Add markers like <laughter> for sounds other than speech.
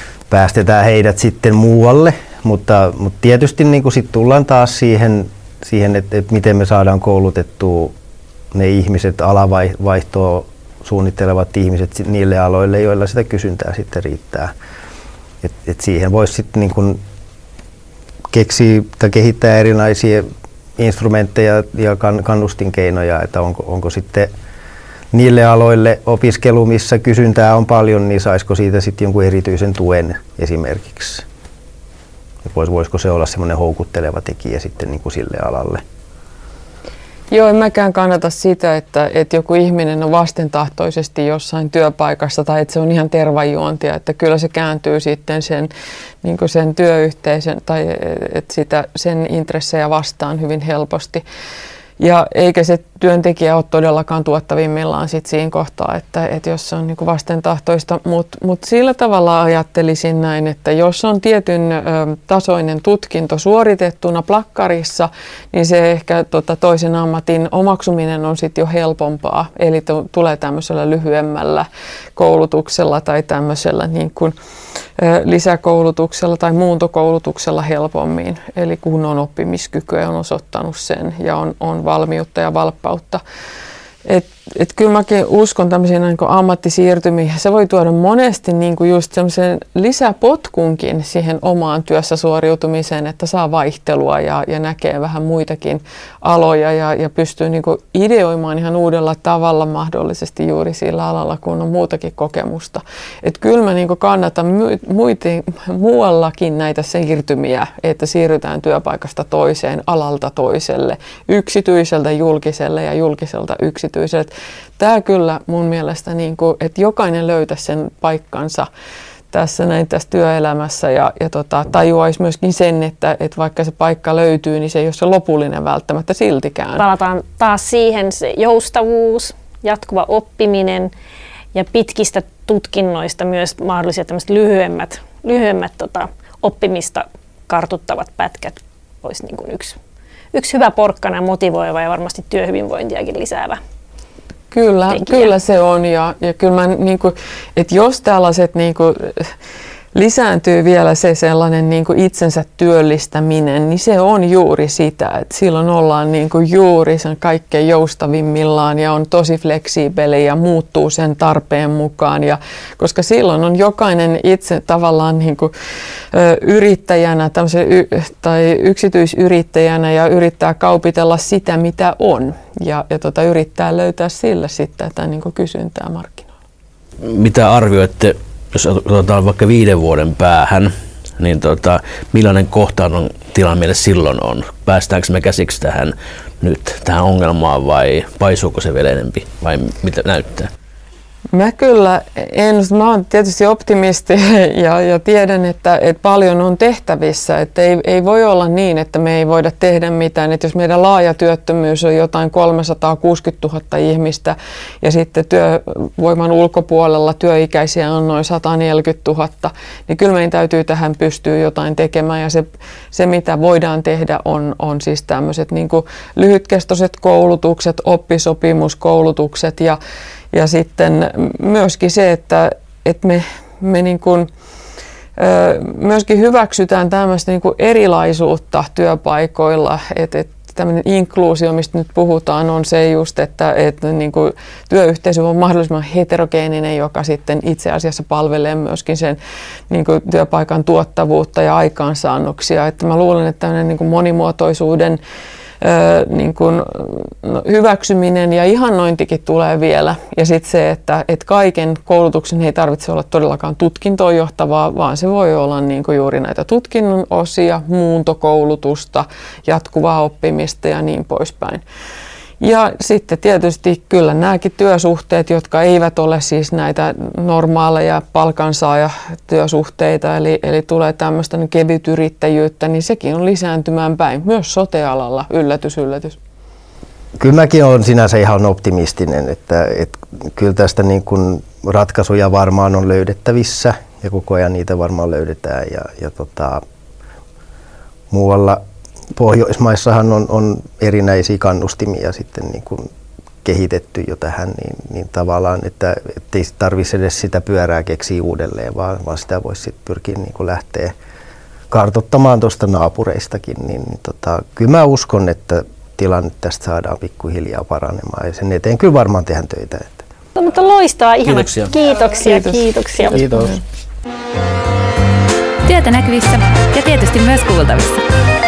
päästetään heidät sitten muualle, mutta, mutta tietysti niin sit tullaan taas siihen siihen, että, että miten me saadaan koulutettua ne ihmiset, alavaihtoa suunnittelevat ihmiset niille aloille, joilla sitä kysyntää sitten riittää. Et, et siihen voisi sitten niin keksiä tai kehittää erilaisia instrumentteja ja kannustinkeinoja, että onko, onko sitten niille aloille opiskelu, missä kysyntää on paljon, niin saisiko siitä sitten jonkun erityisen tuen esimerkiksi. Vois, voisiko se olla semmoinen houkutteleva tekijä sitten niin kuin sille alalle? Joo, en mäkään kannata sitä, että, että joku ihminen on vastentahtoisesti jossain työpaikassa tai että se on ihan tervajuontia, että kyllä se kääntyy sitten sen, niin sen työyhteisön tai että sitä, sen intressejä vastaan hyvin helposti. Ja eikä se työntekijä ole todellakaan tuottavimmillaan sit siinä kohtaa, että, että jos se on niin vastentahtoista. Mutta mut sillä tavalla ajattelisin näin, että jos on tietyn ö, tasoinen tutkinto suoritettuna plakkarissa, niin se ehkä tota, toisen ammatin omaksuminen on sitten jo helpompaa. Eli t- tulee tämmöisellä lyhyemmällä koulutuksella tai tämmöisellä niin kuin, lisäkoulutuksella tai muuntokoulutuksella helpommin. Eli kun on oppimiskykyä on osoittanut sen ja on, on valmiutta ja valppautta. Et et kyllä mäkin uskon tämmöisiin niin ammattisiirtymiin. Se voi tuoda monesti niin kuin just semmoisen lisäpotkunkin siihen omaan työssä suoriutumiseen, että saa vaihtelua ja, ja näkee vähän muitakin aloja ja, ja pystyy niin kuin ideoimaan ihan uudella tavalla mahdollisesti juuri sillä alalla, kun on muutakin kokemusta. Et kyllä mä niin kuin kannatan muiti, muuallakin näitä siirtymiä, että siirrytään työpaikasta toiseen, alalta toiselle, yksityiseltä julkiselle ja julkiselta tämä kyllä mun mielestä, niin kuin, että jokainen löytäisi sen paikkansa tässä näin tässä työelämässä ja, ja tota, tajuaisi myöskin sen, että, että vaikka se paikka löytyy, niin se ei ole se lopullinen välttämättä siltikään. Palataan taas siihen se joustavuus, jatkuva oppiminen ja pitkistä tutkinnoista myös mahdolliset lyhyemmät, lyhyemmät tota, oppimista kartuttavat pätkät olisi niin kuin yksi, yksi hyvä porkkana motivoiva ja varmasti työhyvinvointiakin lisäävä Kyllä, tekijä. kyllä se on. Ja, ja kyllä mä, niin kuin, että jos tällaiset niin kuin, lisääntyy vielä se sellainen niin kuin itsensä työllistäminen, niin se on juuri sitä, että silloin ollaan niin kuin juuri sen kaikkein joustavimmillaan ja on tosi fleksiibeli ja muuttuu sen tarpeen mukaan. Ja, koska silloin on jokainen itse tavallaan niin kuin, yrittäjänä y, tai yksityisyrittäjänä ja yrittää kaupitella sitä, mitä on ja, ja tota, yrittää löytää sillä sitten tätä niin kuin kysyntää markkinoilla. Mitä arvioitte jos otetaan vaikka viiden vuoden päähän, niin tota, millainen kohtaannon tilanne meille silloin on? Päästäänkö me käsiksi tähän nyt, tähän ongelmaan vai paisuuko se vielä enempi vai mitä näyttää? Mä kyllä en, mä oon tietysti optimisti <laughs> ja, ja tiedän, että, että paljon on tehtävissä. Että ei, ei voi olla niin, että me ei voida tehdä mitään. Että jos meidän laaja työttömyys on jotain 360 000 ihmistä ja sitten työvoiman ulkopuolella työikäisiä on noin 140 000, niin kyllä meidän täytyy tähän pystyä jotain tekemään. Ja se, se mitä voidaan tehdä on, on siis tämmöiset niin lyhytkestoiset koulutukset, oppisopimuskoulutukset ja ja sitten myöskin se, että, että me, me niin kuin, myöskin hyväksytään tämmöistä niin kuin erilaisuutta työpaikoilla, että, että tämmöinen inkluusio, mistä nyt puhutaan, on se just, että, että niin kuin työyhteisö on mahdollisimman heterogeeninen, joka sitten itse asiassa palvelee myöskin sen niin kuin työpaikan tuottavuutta ja aikaansaannoksia. Että mä luulen, että tämmöinen niin kuin monimuotoisuuden niin kuin, no, hyväksyminen ja ihannointikin tulee vielä. Ja sitten se, että, että kaiken koulutuksen ei tarvitse olla todellakaan tutkintoon johtavaa, vaan se voi olla niin kuin juuri näitä tutkinnon osia, muuntokoulutusta, jatkuvaa oppimista ja niin poispäin. Ja sitten tietysti kyllä nämäkin työsuhteet, jotka eivät ole siis näitä normaaleja palkansaajatyösuhteita, eli, eli tulee tämmöistä kevytyrittäjyyttä, niin sekin on lisääntymään päin, myös sotealalla, yllätys, yllätys. Kyllä mäkin olen sinänsä ihan optimistinen, että, että kyllä tästä niin kuin ratkaisuja varmaan on löydettävissä ja koko ajan niitä varmaan löydetään ja, ja tota, muualla Pohjoismaissahan on, on erinäisiä kannustimia sitten niin kuin kehitetty jo tähän, niin, niin tavallaan, että ei tarvitse edes sitä pyörää keksiä uudelleen, vaan, vaan sitä voisi sitten pyrkiä niin kuin lähteä kartottamaan tuosta naapureistakin. Niin, niin tota, kyllä mä uskon, että tilanne tästä saadaan pikkuhiljaa paranemaan ja sen eteen kyllä varmaan tehdään töitä. Että. No, mutta loistaa ihan. Kiitoksia. Kiitoksia, Kiitos. kiitoksia. Kiitos. Työtä näkyvissä ja tietysti myös kuultavissa.